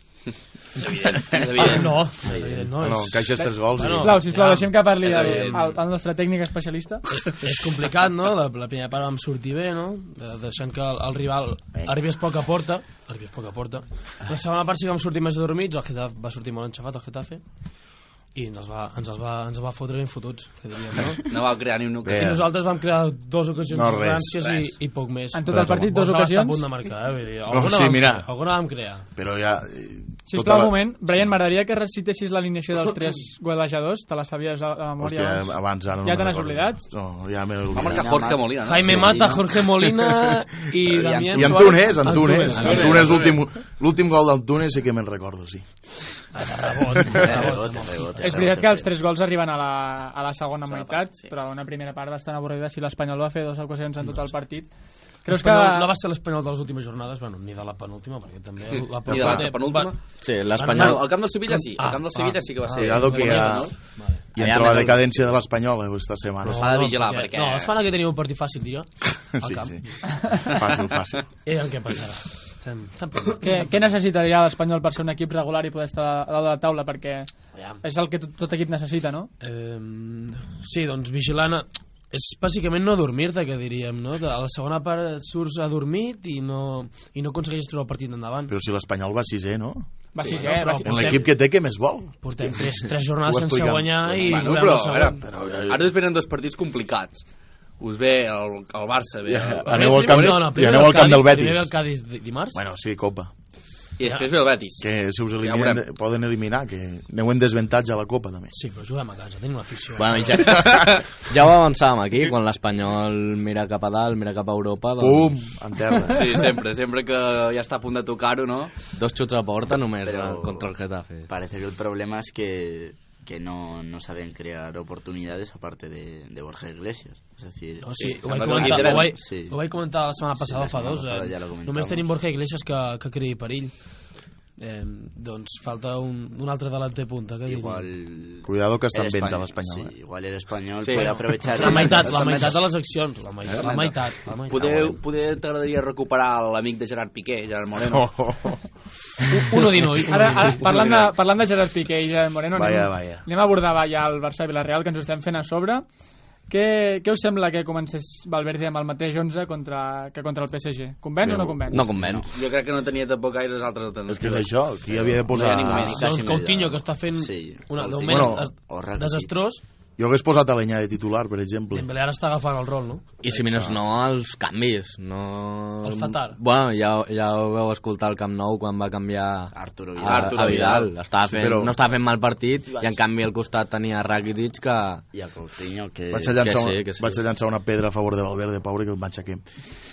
És evident. És evident. No, és evident, no. No, és, encaixes tres gols. Bueno. Sisplau, sisplau, ja. deixem que parli És el, el, el nostre tècnic especialista. és complicat, no? La, la primera part vam sortir bé, no? De, deixant que el, el rival arribés poc a porta. Arribés poc a porta. La segona part sí que vam sortir més adormits, el Getafe va sortir molt enxafat, el Getafe. I ens va, ens els va, ens va fotre ben fotuts, que diríem, no? No va crear ni una Bé. I nosaltres vam crear dos ocasions No, no, res, i, res. i poc més. En tot el partit, dos Vam estar a ocasions. punt de marcar, eh? Vull dir, alguna, sí, vam, mira. alguna vam crear. Però ja... eh, Sisplau, tota un moment. Brian, m'agradaria que recitessis l'alineació dels tres golejadors. Te la sabies a la memòria Hòstia, abans? abans ara no Ja te n'has oblidat? No, ja m'he Va oblidat. marcar Jorge Molina, no? Jaime Mata, Jorge Molina i Damián I. Antunes, Antunes. Antunes. L'últim l'últim gol d'Antunes sí que me'n recordo, sí. És veritat que els tres gols arriben a la, a la segona meitat, part, sí. però una primera part bastant avorrida si l'Espanyol va fer dues ocasions en tot el partit. Creus que... No va ser l'Espanyol de les últimes jornades, bueno, ni de la penúltima, perquè també la de la penúltima? Sí, Bueno, l'Espanyol... al camp del Sevilla sí. Al camp del Ah, Sevilla ah, sí que va ah, ser... Cuidado que ja... no? I entra la decadència de l'Espanyol eh, esta setmana. S'ha de vigilar, perquè- No, la setmana que teniu un partit fàcil, diria. Al Sí, camp. sí. Fàcil, fàcil. I el que passarà. Què, què necessitaria l'Espanyol per ser un equip regular i poder estar a dalt de la taula? Perquè és el que tot, tot equip necessita, no? Eh, sí, doncs vigilant... a- És bàsicament no dormir-te, que diríem, no? A la segona part surts adormit i no, i no aconsegueixes treure el partit endavant. Però si l'Espanyol va sisè, no? Va Sí, sí, no, eh? però Va l'equip que té, què més vol? Portem tres, tres jornades sense guanyar i Bueno, però, el a segon. veure, ara us venen dos partits complicats. Us ve el, el Barça, ve el, Aneu al camp, no, no, i aneu al camp del Cádiz, Primer Betis. el Cádiz di- dimarts. Bueno, sí, Copa. I després ve el Betis. Que si us Ja eliminen, veurem. poden eliminar, que aneu en desavantatge a la Copa, també. Sí, però juguem a casa, tenim una afició. Bueno, i ja, ja ho avançàvem aquí, quan l'Espanyol mira cap a dalt, mira cap a Europa, Pum, doncs en terra. Sí, sempre, sempre que ja està a punt de tocar-ho, no? dos xuts a porta només Però- eh, contra el Getafe. Parece que el problema es que que no, no saben crear oportunidades aparte de, de Borja Iglesias. Es decir, No, sí, Sí, ho, vaig comentar, ho, vaig, Sí. ho vaig comentar la setmana Sí, passada, la fa setmana dos. passada eh, ja només tenim Borja Iglesias que, que creï perill. Eh, doncs falta un, un altre delanter punta. Que diria. igual... Cuidado que està en venta espanyol- l'Espanyol. Sí, igual el Espanyol Sí. puede aprovechar... La meitat, la meitat de les accions. La meitat. La meitat, la meitat. Poder, poder t'agradaria recuperar l'amic de Gerard Piqué, Gerard Moreno. Oh, oh, oh. Uno di noi. Ara, ara parlant, de, parlant de Gerard Piqué i Gerard Moreno, Vaya, anem, vaya. anem a abordar ja el Barça i Villarreal, que ens estem fent a sobre. Què, què us sembla que comencés Valverde amb el mateix 11 contra, que contra el PSG? Convenç o no convenç? No convenç. Jo crec que no tenia tampoc gaires altres És que és alternatives. això, qui havia de posar... No hi ha ningú més. Doncs Coutinho, que està fent Sí, una, de Coutinho. moment Bueno, es- o Rakitic. desastrós. Jo hagués posat a l'Enya de titular, per exemple. Dembélé ara està agafant el rol, no? I si menys no, els canvis. No... El Fatar. Bueno, ja, ja ho veu escoltar al Camp Nou quan va canviar Arturo a, Vidal. Arturo a Vidal. Vidal. Estava Sí, fent, però- No estava fent mal partit i en canvi al costat tenia Rakitic que... I a Coutinho, que... Vaig a, llançar, que sí, una, que sí. vaig a llançar una pedra a favor de Valverde, pobre, que el m'aixequem.